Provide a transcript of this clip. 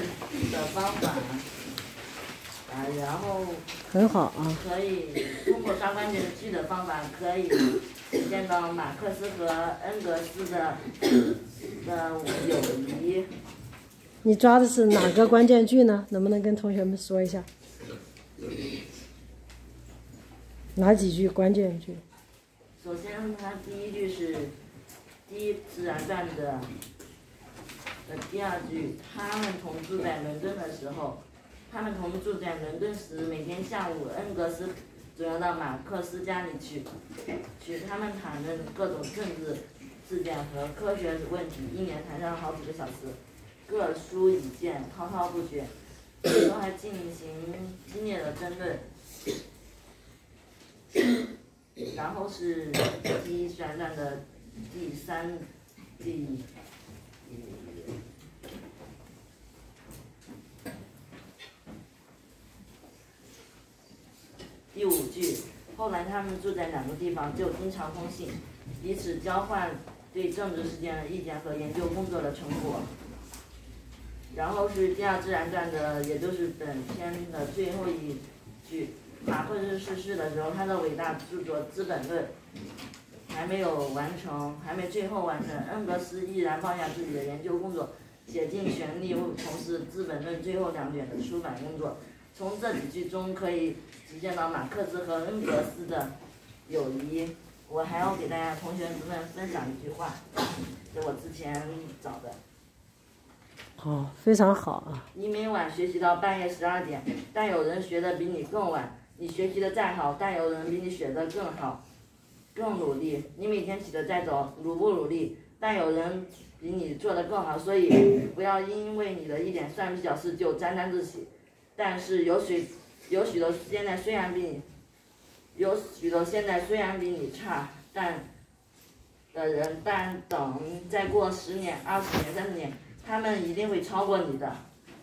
的方法，啊，然后很好啊。可以通过抓关键句的方法，可以体现到马克思和恩格斯的的友谊。你抓的是哪个关键句呢？能不能跟同学们说一下？哪几句关键句？首先，它第一句是。第一自然段的的第二句，他们同住在伦敦的时候，他们同住在伦敦时，每天下午，恩格斯总要到马克思家里去，去他们谈论各种政治事件和科学问题，一连谈上好几个小时，各抒己见，滔滔不绝，有时候还进行激烈的争论。然后是第一自然段的。第三，第，第五句。后来他们住在两个地方，就经常通信，彼此交换对政治事件的意见和研究工作的成果。然后是第二自然段的，也就是本篇的最后一句。马克思逝世的时候，他的伟大著作《资本论》。还没有完成，还没最后完成。恩格斯毅然放下自己的研究工作，竭尽全力从事《资本论》最后两卷的出版工作。从这几句中可以体现到马克思和恩格斯的友谊。我还要给大家同学们分享一句话，是我之前找的。好，非常好啊！你每晚学习到半夜十二点，但有人学的比你更晚。你学习的再好，但有人比你学的更好。更努力，你每天起得再早，努不努力？但有人比你做的更好，所以不要因为你的一点蒜皮小事就沾沾自喜。但是有许有许多现在虽然比你有许多现在虽然比你差，但的人，但等再过十年、二十年、三十年，他们一定会超过你的。